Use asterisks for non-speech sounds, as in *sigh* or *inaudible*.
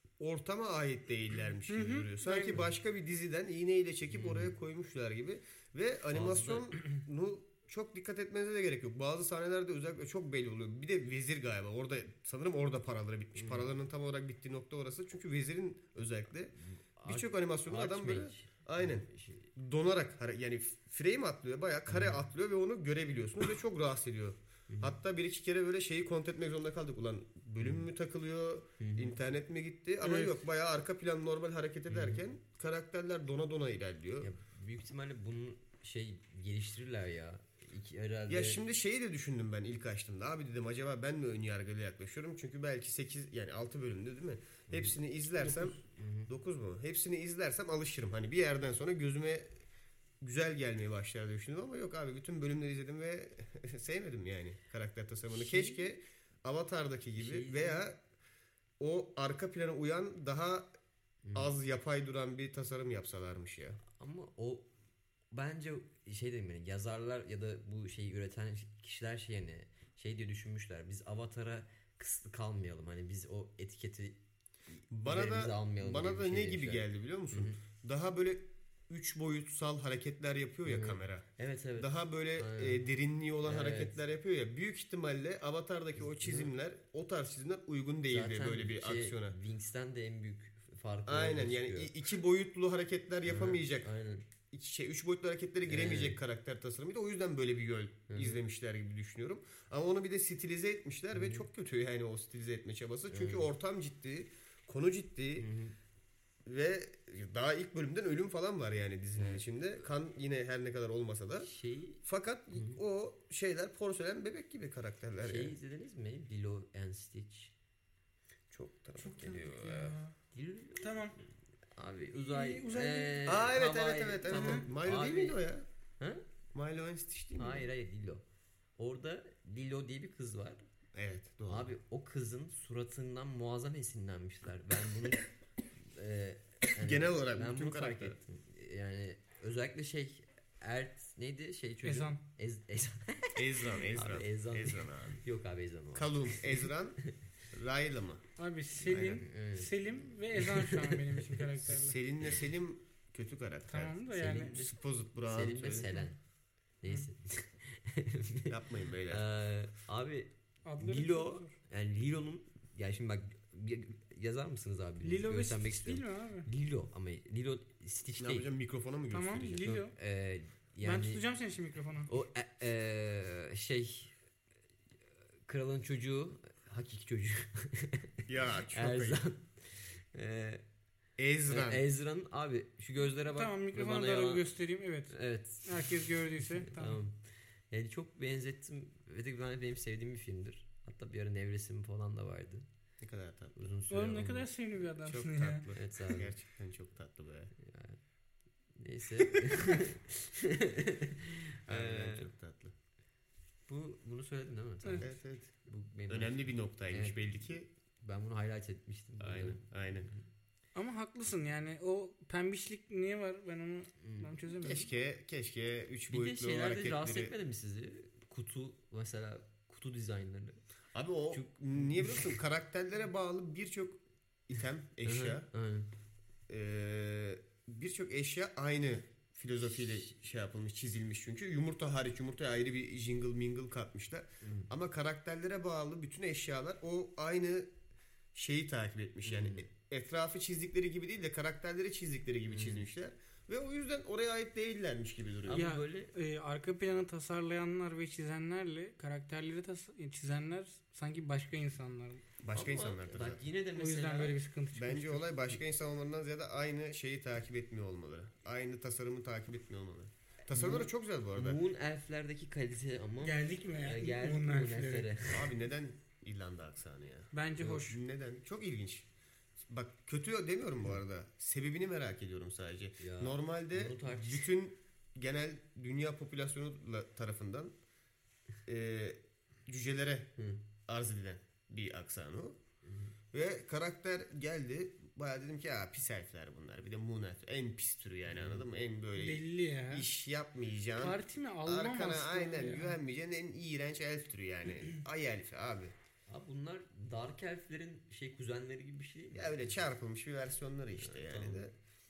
ortama ait değillermiş gibi duruyor. Sanki Aynen. başka bir diziden iğneyle çekip oraya koymuşlar gibi ve *clears throat* animasyonu çok dikkat etmenize de gerek yok. Bazı sahnelerde özellikle çok belli oluyor. Bir de vezir galiba orada sanırım orada paraları bitmiş. Paralarının tam olarak bittiği nokta orası. Çünkü vezirin özellikle Arch- birçok animasyonu adam böyle Archmage. aynen Şey, donarak hare- yani frame atlıyor bayağı kare atlıyor ve onu görebiliyorsunuz ve çok rahatsız ediyor. Hatta bir iki kere böyle şeyi kontrol etmek zorunda kaldık. Ulan bölüm mü takılıyor, internet mi gitti? Ama Evet. yok bayağı arka plan normal hareket ederken karakterler dona dona ilerliyor. Ya büyük ihtimalle bunu şey geliştirirler ya. İki, herhalde Ya şimdi şeyi de düşündüm ben ilk açtığımda. Abi dedim acaba ben mi ön yargılı yaklaşıyorum? Çünkü belki 8 yani 6 bölümde değil mi? Hepsini izlersem 9 mu? Hepsini izlersem alışırım. Hani bir yerden sonra gözüme güzel gelmeye başlar diye düşündüm ama yok abi bütün bölümleri izledim ve *laughs* sevmedim yani karakter tasarımını. Şey- Keşke Avatar'daki gibi Şey- veya o arka plana uyan daha az yapay duran bir tasarım yapsalarmış ya. ama o bence şey dedim yani yazarlar ya da bu şeyi üreten kişiler şey hani şey diye düşünmüşler. Biz avatara kısıtlı kalmayalım. Hani biz o etiketi Bana üzerimize da almayalım bana gibi da bir şey ne gibi demişler. geldi biliyor musun? Daha böyle üç boyutsal hareketler yapıyor ya kamera. Evet evet. Daha böyle Aynen. e, derinliği olan Evet. hareketler yapıyor ya. Büyük ihtimalle Avatar'daki o çizimler, o tarz çizimler uygun değildi Zaten böyle bir şey, aksiyona. Wings'ten de en büyük farkı Aynen orada yani çıkıyor. i- iki boyutlu hareketler yapamayacak. Aynen. iki şey üç boyutlu hareketlere giremeyecek karakter tasarımıydı. O yüzden böyle bir yol izlemişler gibi düşünüyorum. Ama onu bir de stilize etmişler ve çok kötü yani o stilize etme çabası. Çünkü ortam ciddi, konu ciddi ve daha ilk bölümden ölüm falan var yani dizinin içinde. Kan yine her ne kadar olmasa da. Şey Fakat o şeyler porselen bebek gibi karakterler şey yani. izlediniz mi? Lilo and Stitch. Çok tarafı Çok geliyor. tanıdık ya. ya. Lilo Tamam. Abi uzay. İyi, uzay- Ee, Aa evet Hawaii, evet evet. evet. tamam. Milo değil Abi- miydi o ya? Ha? Milo and Stitch değil miydi? Hayır hayır Lilo. Orada Lilo diye bir kız var. Evet doğru. Abi o kızın suratından muazzam esinlenmişler. Ben *coughs* bunu e, hani Genel olarak ben bütün bunu fark karakter. ettim. Yani özellikle şey Ert neydi şey çocuk? Ezan. Ez, ezan. Ezran, Ezran. Abi Ezran. Ezran *laughs* abi. *laughs* Yok abi Ezan o. Kalum, *laughs* Ezran, Rayla mı? Abi Selim, Evet. Selim ve Ezan şu an benim için *laughs* karakterler. Selin'le Selim kötü karakter. tamam da Selim yani ve- Spozit Burak'ın Selim ve söyledi. Selen. Neyse. Yapmayın beyler. Ee, abi adları çok Lilo zor. yani Lilo'nun yani şimdi bak bir- yazar mısınız abi? Lilo ve Göstermek Stitch değil mi abi? Lilo ama Lilo Stitch ne değil. yapacağım mikrofona mı Tamam göstereceğim? Lilo. Ee, Ben yani tutacağım seni şimdi mikrofona. o e, e, şey kralın çocuğu hakiki çocuğu Ya çok ayıp. Erzan. Ee, Ezran. Ezra'nın e, abi şu gözlere bak. Tamam ve mikrofonu bana da yalan- göstereyim. Evet. Evet. Herkes gördüyse. Tamam. *laughs* Tamam. Yani çok benzettim. Ve de ben- benim sevdiğim bir filmdir. Hatta bir ara Nevresim falan da vardı. ne kadar tatlı. Uzun süre. Oğlum ne olmadı. kadar sevimli bir adamsın Çok ya. tatlı. Evet abi. Gerçekten çok tatlı be. Yani, *laughs* neyse. *laughs* Harbiden Ee, çok tatlı. bu bunu söyledim değil mi? Tamam. Evet evet. Bu benim Önemli bir noktaymış Evet. belli ki. Ben bunu highlight etmiştim. Aynen aynen. Ama haklısın yani o pembişlik niye var ben onu Hmm. tam çözemedim. Keşke keşke üç Bir de boyutlu şeyler de rahatsız hareketleri etmedi mi sizi? Kutu mesela kutu dizaynları. Abi o Çok- niye biliyor musun? Karakterlere bağlı birçok *laughs* item, eşya, Hı hı, aynen. eee, birçok eşya aynı filozofiyle şey yapılmış, çizilmiş çünkü. Yumurta hariç, yumurtaya ayrı bir jingle mingle katmışlar. Ama karakterlere bağlı bütün eşyalar o aynı şeyi takip etmiş. Yani etrafı çizdikleri gibi değil de karakterleri çizdikleri gibi çizmişler. Ve o yüzden oraya ait değillermiş gibi duruyor. Ama Ya böyle- e, arka planı tasarlayanlar ve çizenlerle karakterleri tas- çizenler sanki başka insanlar. Başka Ama insanlar tabii. Bak yine de O yüzden mesela böyle bir sıkıntı çıkıyor. Bence olay başka insan olmalarından ziyade aynı şeyi takip etmiyor olmaları. Aynı tasarımı takip etmiyor olmaları. Tasarımları çok güzel bu arada. Moon Elf'lerdeki kalite ama Geldik mi ya? Ya geldik Moon Moon Elf'lere. Elf'lere. Abi neden İrlanda aksanı ya? Bence hoş. Neden? Çok ilginç. Bak kötü demiyorum bu arada. Sebebini merak ediyorum sadece. Ya, Normalde bunu tartış- bütün genel dünya popülasyonu la- tarafından e, cücelere arz edilen bir aksan o. Ve karakter geldi. Bayağı dedim ki ya pis herifler bunlar. Bir de Moon Elf. En pis türü yani anladın mı? En böyle Belli ya. iş yapmayacağın. Parti mi? Alman Arkana aslanı aynen ya. güvenmeyeceğin en iğrenç elf türü *clears throat* yani. Ay elfi abi. Abi bunlar Dark Elf'lerin şey kuzenleri gibi bir şey değil mi? Ya öyle çarpılmış bir versiyonları işte yani de.